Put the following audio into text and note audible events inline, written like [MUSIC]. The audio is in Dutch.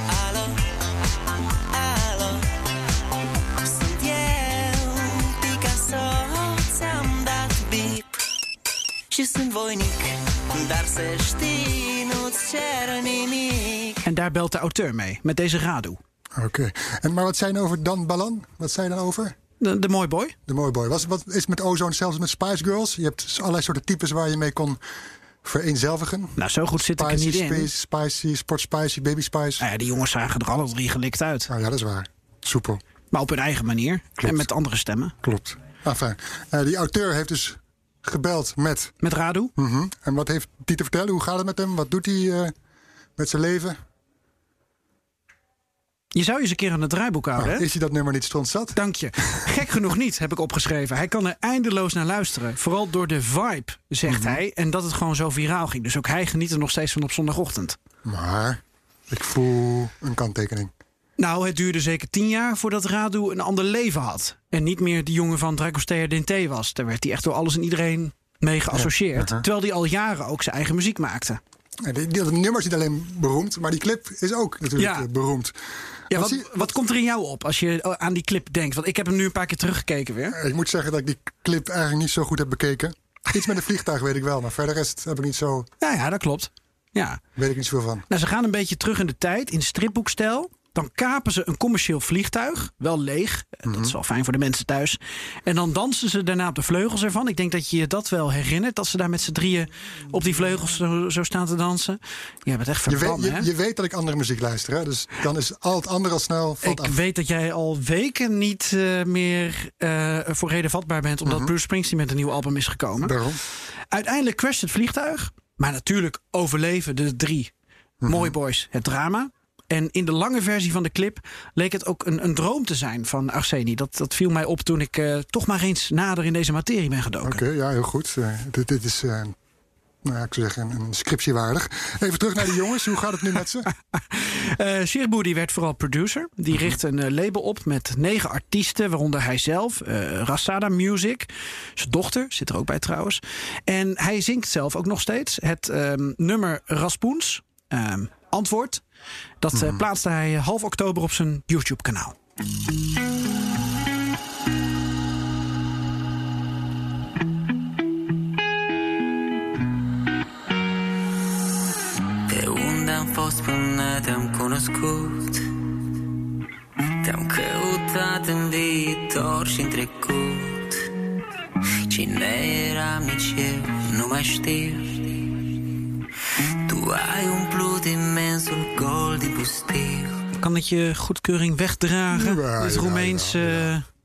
En daar belt de auteur mee, met deze Radu. Oké. En Maar wat zijn over Dan Balan? Wat zei je dan over? De, de mooi boy. De mooie boy. Wat, wat is met Ozone zelfs met Spice Girls? Je hebt allerlei soorten types waar je mee kon vereenzelvigen. Nou, zo goed zit ik er Spicy, niet in. spicy, spicy, sport spicy, baby spice. Nou ja, die jongens zagen er alle drie gelikt uit. Nou ja, dat is waar. Soepel. Maar op hun eigen manier. En met andere stemmen. Klopt. Enfin, eh, die auteur heeft dus gebeld met... Met Radu. Mhm. En wat heeft die te vertellen? Hoe gaat het met hem? Wat doet hij eh, met zijn leven? Je zou je eens een keer aan het draaiboek houden, hè? is hij dat nummer niet strontzat? Dank je. Gek genoeg niet, heb ik opgeschreven. Hij kan er eindeloos naar luisteren. Vooral door de vibe, zegt hij. En dat het gewoon zo viraal ging. Dus ook hij geniet er nog steeds van op zondagochtend. Maar ik voel een kanttekening. Nou, het duurde zeker tien jaar voordat Radu een ander leven had. En niet meer die jongen van Dragostea Dente was. Daar werd hij echt door alles en iedereen mee geassocieerd. Ja, uh-huh. Terwijl hij al jaren ook zijn eigen muziek maakte. Dat nummer is niet alleen beroemd, maar die clip is ook natuurlijk Ja. eh, beroemd. Ja, Wat wat, komt er in jou op als je aan die clip denkt? Want ik heb hem nu een paar keer teruggekeken weer. Ik moet zeggen dat ik die clip eigenlijk niet zo goed heb bekeken. Iets met een vliegtuig weet ik wel, maar verder rest heb ik niet zo, Ja, ja, dat klopt. Ja. weet ik niet zoveel van. Nou, ze gaan een beetje terug in de tijd, in stripboekstijl. Dan kapen ze een commercieel vliegtuig, wel leeg. Eh, Dat is wel fijn voor de mensen thuis. En dan dansen ze daarna op de vleugels ervan. Ik denk dat je je dat wel herinnert, dat ze daar met z'n drieën op die vleugels zo, zo staan te dansen. Je bent echt Je weet, verbannen, je, je weet dat ik andere muziek luister, hè? dus dan is al het andere al snel Ik af. weet dat jij al weken niet eh, meer eh, voor reden vatbaar bent... omdat Mhm. Bruce Springsteen met een nieuw album is gekomen. Daarom. Uiteindelijk crasht het vliegtuig. Maar natuurlijk overleven de drie Mhm. Mooi Boys het drama. En in de lange versie van de clip leek het ook een, een droom te zijn van Arseni. Dat, dat viel mij op toen ik eh, toch maar eens nader in deze materie ben gedoken. Oké, ja, heel goed. Eh, dit, dit is, eh, nou ja, ik zou zeggen, een scriptie waardig. Even terug naar de jongens. Hoe gaat het nu met ze? [LAUGHS] Eh Shirbu die werd vooral producer. Die Mhm. richtte een label op met negen artiesten, waaronder hij zelf, Rasada Music. Zijn dochter zit er ook bij trouwens. En hij zingt zelf ook nog steeds het ehm, nummer Raspoens, ehm, Antwoord. Dat eh, plaatste hij half oktober op zijn YouTube-kanaal. Pe unde am fost până te-am cunoscut. Te-am căutat în viitor și în trecut. Cine eram nici eu, nu mai știu Het je goedkeuring wegdragen? Ja, dit ja, Roemeens ja, ja. eh,